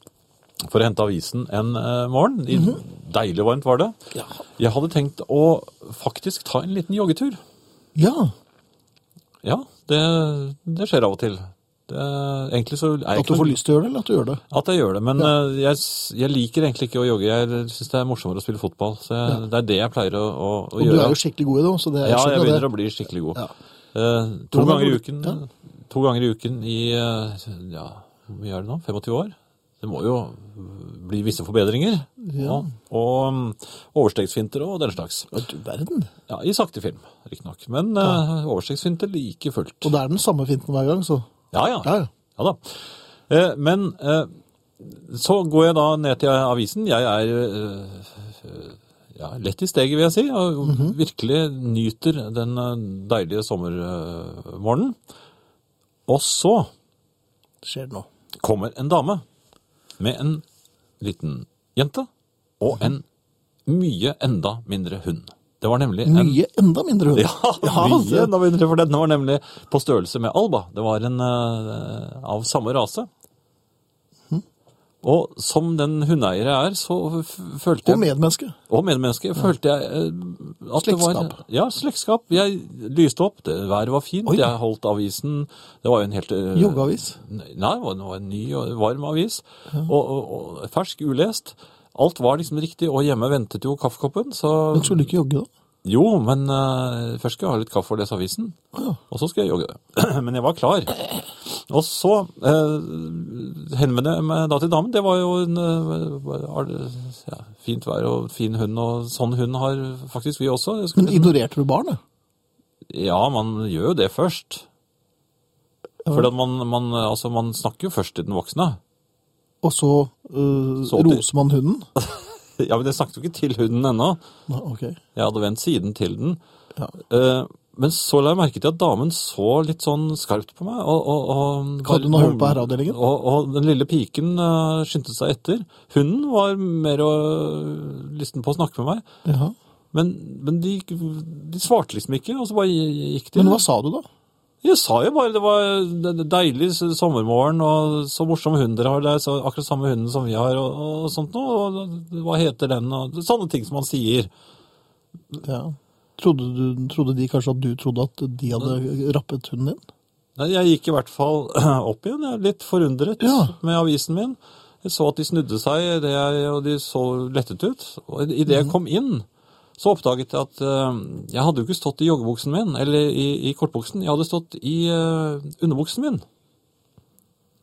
for å hente avisen en eh, morgen. I, Mhm. Deilig varmt var det. Jeg hadde tenkt å faktisk ta en liten joggetur. Ja, Ja, det, det skjer av og til. Det, egentlig så er jeg at du ikke får noe- lyst til å gjøre det, eller at du gjør det. At jeg gjør det, men eh, jeg, s- jeg liker egentlig ikke å jogge. Jeg syns det er morsommere å spille fotball. Så jeg, Det er det jeg pleier å, å, å Og du gjøre. er jo skikkelig god i det, så det er ja, jeg skjønner begynner det. å bli skikkelig god. Ja. Eh, to, Hvordan har ganger i du- uken, ja. to ganger i uken i eh, ja, hvor mye er det nå? 25 år? Det må jo bli visse forbedringer. Ja. Og um, overstegsfinter og den slags. Ja, du verden. Ja, I sakte film, riktignok. Men eh, overstegsfinter like fullt. Og det er den samme finten hver gang, så. Ja, ja. Ja, ja. Ja da. Eh, Men eh, så går jeg da ned til avisen. Jeg er eh, ja, lett i steget, vil jeg si. Og virkelig nyter den eh, deilige sommermorgenen. Og så Skjer det nå. kommer en dame med en liten jente og en mye enda mindre hund. Det var nemlig en Mye enda mindre hund. ja, mye enda mindre, for den var nemlig på størrelse med Alba. Det var en eh, av samme rase. Hm? Og som den hundeeiere er, så f- følte Og jeg medmenneske. og medmenneske, følte jeg eh, at det Slektskap. var Ja, slektskap. Jeg lyste opp, det, været var fint, Oi. jeg holdt avisen. Det var jo en helt eh, Joggeavis. Nei, det var- det var en ny og varm avis. Og, og, og fersk, ulest. Alt var liksom riktig, og hjemme ventet jo kaffekoppen, så Men skulle du ikke jogge, da? jo, men eh, først skal jeg ha litt kaffe og lese avisen. Og så skal jeg jogge. men jeg var klar. Og så eh, henvendte jeg meg da til damen. Det var jo en eh, er det- ja, fint vær og fin hund, og sånn hund har faktisk vi også. Jeg Men skulle, ignorerte du barnet? ja, man gjør jo det først. For at man, man, altså, man snakker jo først til den voksne. Og så, øh, Så til- roser man hunden? Ja, men jeg snakket jo ikke til hunden ennå. Nei, ok. Jeg hadde vendt siden til den. Ja. Eh, men så la jeg merke til at damen så litt sånn skarpt på meg. Og, og, og Hadde hun hørt på herreavdelingen? Og, og den lille piken eh, skyndte seg etter. Hunden var mer øh, lysten på å snakke med meg. Jaha. Men, men de, de svarte liksom ikke, og så bare gikk de. Men hva sa du da? Jeg sa jo bare det var en deilig s- sommermorgen, og så morsom hund dere har. Det er så akkurat samme hunden som vi har, og, og sånt noe. Og hva heter den, og sånne ting som man sier. Ja. Trodde, du, trodde de kanskje at du trodde at de hadde rappet hunden din? Nei, Jeg gikk i hvert fall opp igjen, jeg er litt forundret Ja. med avisen min. Jeg så at de snudde seg, det jeg, og de så lettet ut. Og idet Mhm. jeg kom inn, så oppdaget jeg at eh, jeg hadde jo ikke stått i joggebuksen min, eller i, i kortbuksen, jeg hadde stått i eh, underbuksen min.